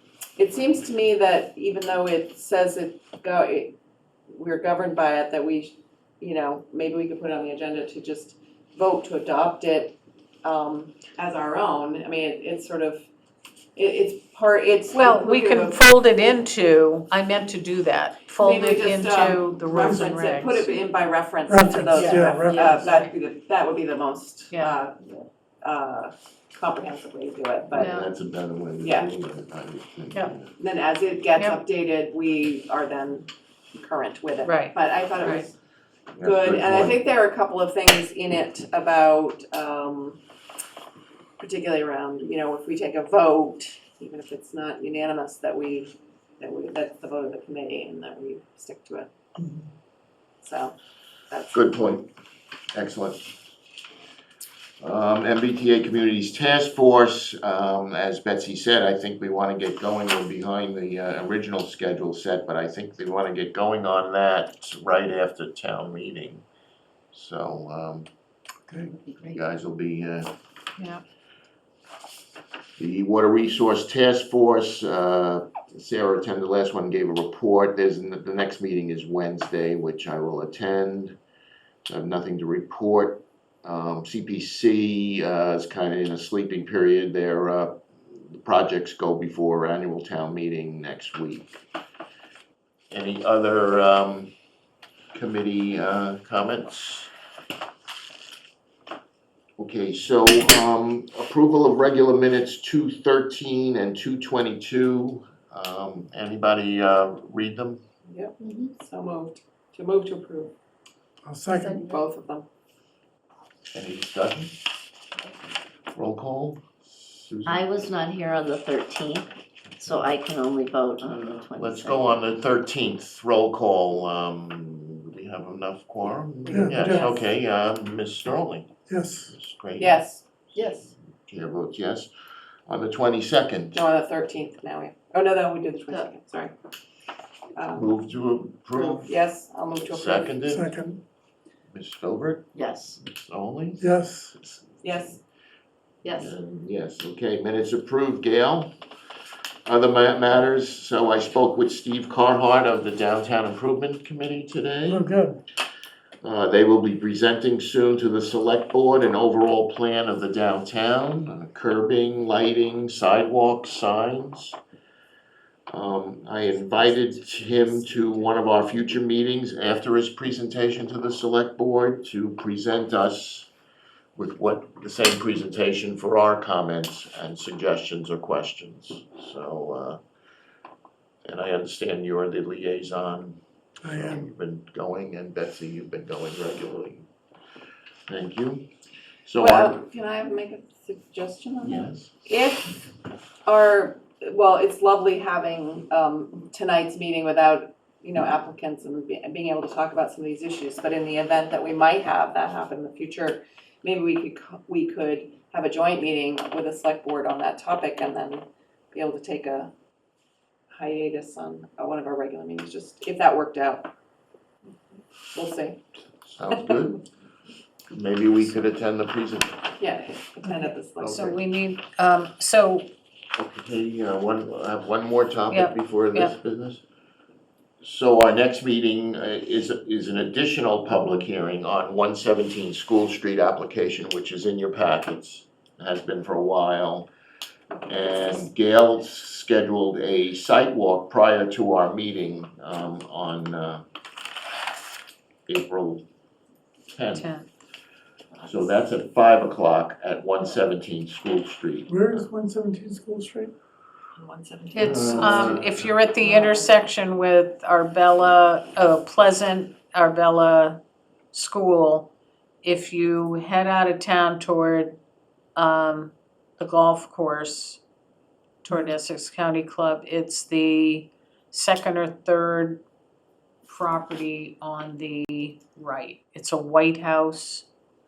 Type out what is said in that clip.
it seems to me that even though it says it go, it, we're governed by it, that we, sh- you know, maybe we could put it on the agenda to just vote to adopt it, um, as our own. I mean, it, it's sort of, it, it's part, it's. Well, we can inclusive fold it into, I meant to do that, fold Maybe it we just, um, into the of rules and Reference it, put it regs. in by reference to reference, those. yeah, Uh, reference. that'd be the, that would be the most, uh, Yeah. uh, comprehensive way to do it, but Yeah. That's a better way to do Yeah. it. I think. Yeah. then as it gets Yep. updated, we are then current with it. Right. But I thought it was Yeah, good, and I point. think there are a couple of things in it about, um, particularly around, you know, if we take a vote, even if it's not unanimous, that we, that we, that's the vote of the committee and that we stick to it. So, that's. Good point. Excellent. Um, MBTA Communities Task Force, um, as Betsy said, I think we wanna get going. We're behind the, uh, original schedule set, but I think we wanna get going on that right after town meeting. So, um, Okay. you guys will be, uh, Yeah. The Water Resource Task Force, uh, Sarah attended the last one, gave a report. There's, n- the next meeting is Wednesday, which I will attend. I have nothing to report. Um, CPC uh, is kind of in a sleeping period. Their uh, the projects go before annual town meeting next week. Any other um, committee uh, comments? Okay, so um, approval of regular minutes two thirteen and two twenty-two. Um, Anybody uh, read them? Yep, so moved, to move to approve, I'll second, both of them. Any discussion? Roll call? Susan? I was not here on the thirteenth, so I can only vote on the twenty-second. Let's go on the thirteenth, roll call, um, do we have enough quorum? Yeah, we Yes, do. okay, uh, Ms. Sterling, yes, Ms. Craig. Yes, Yes. Chair votes yes. On the twenty-second, no, on the thirteenth now, we- oh, no, no, we did the twenty-second, sorry. Um, move to approve, Yes, I'll move to approve. seconded, second, Ms. Filbert, Yes. Ms. Sterling? yes, Yes, Yes. And um, Yes, okay, minutes approved, Gail. Other ma- matters, so I spoke with Steve Carhart of the Downtown Improvement Committee today. oh, good, Uh, they will be presenting soon to the select board an overall plan of the downtown, uh, curbing, lighting, sidewalks, signs. Um, I invited him to one of our future meetings after his presentation to the select board to present us with what, the same presentation for our comments and suggestions or questions, so, uh, and I understand you're the liaison I so am, You've been going, and Betsy, you've been going regularly. Thank you. So I, well, can I make a suggestion on that? yes, If our, well, it's lovely having um tonight's meeting without, you know, applicants and be- being able to talk about some of these issues, but in the event that we might have that happen in the future, maybe we could, co- we could have a joint meeting with the select board on that topic and then be able to take a hiatus on uh, one of our regular meetings, just if that worked out. We'll see, sounds good. Maybe we could attend the present, yeah, attend at the select. So we need, um, so, okay, uh, one, I have one more topic Yeah, before this business. So our next meeting uh, is, is an additional public hearing on one seventeen School Street application, which is in your packets, has been for a while. And Gail scheduled a site walk prior to our meeting, um, on, uh, April tenth. ten, So that's at five o'clock at one seventeen School Street. where is one seventeen School Street? One seventeen. it's, um, if you're at the intersection with Arbella, uh, Pleasant, Arbella School, if you head out of town toward, um, the golf course, toward Essex County Club, it's the second or third property on the right. It's a white house.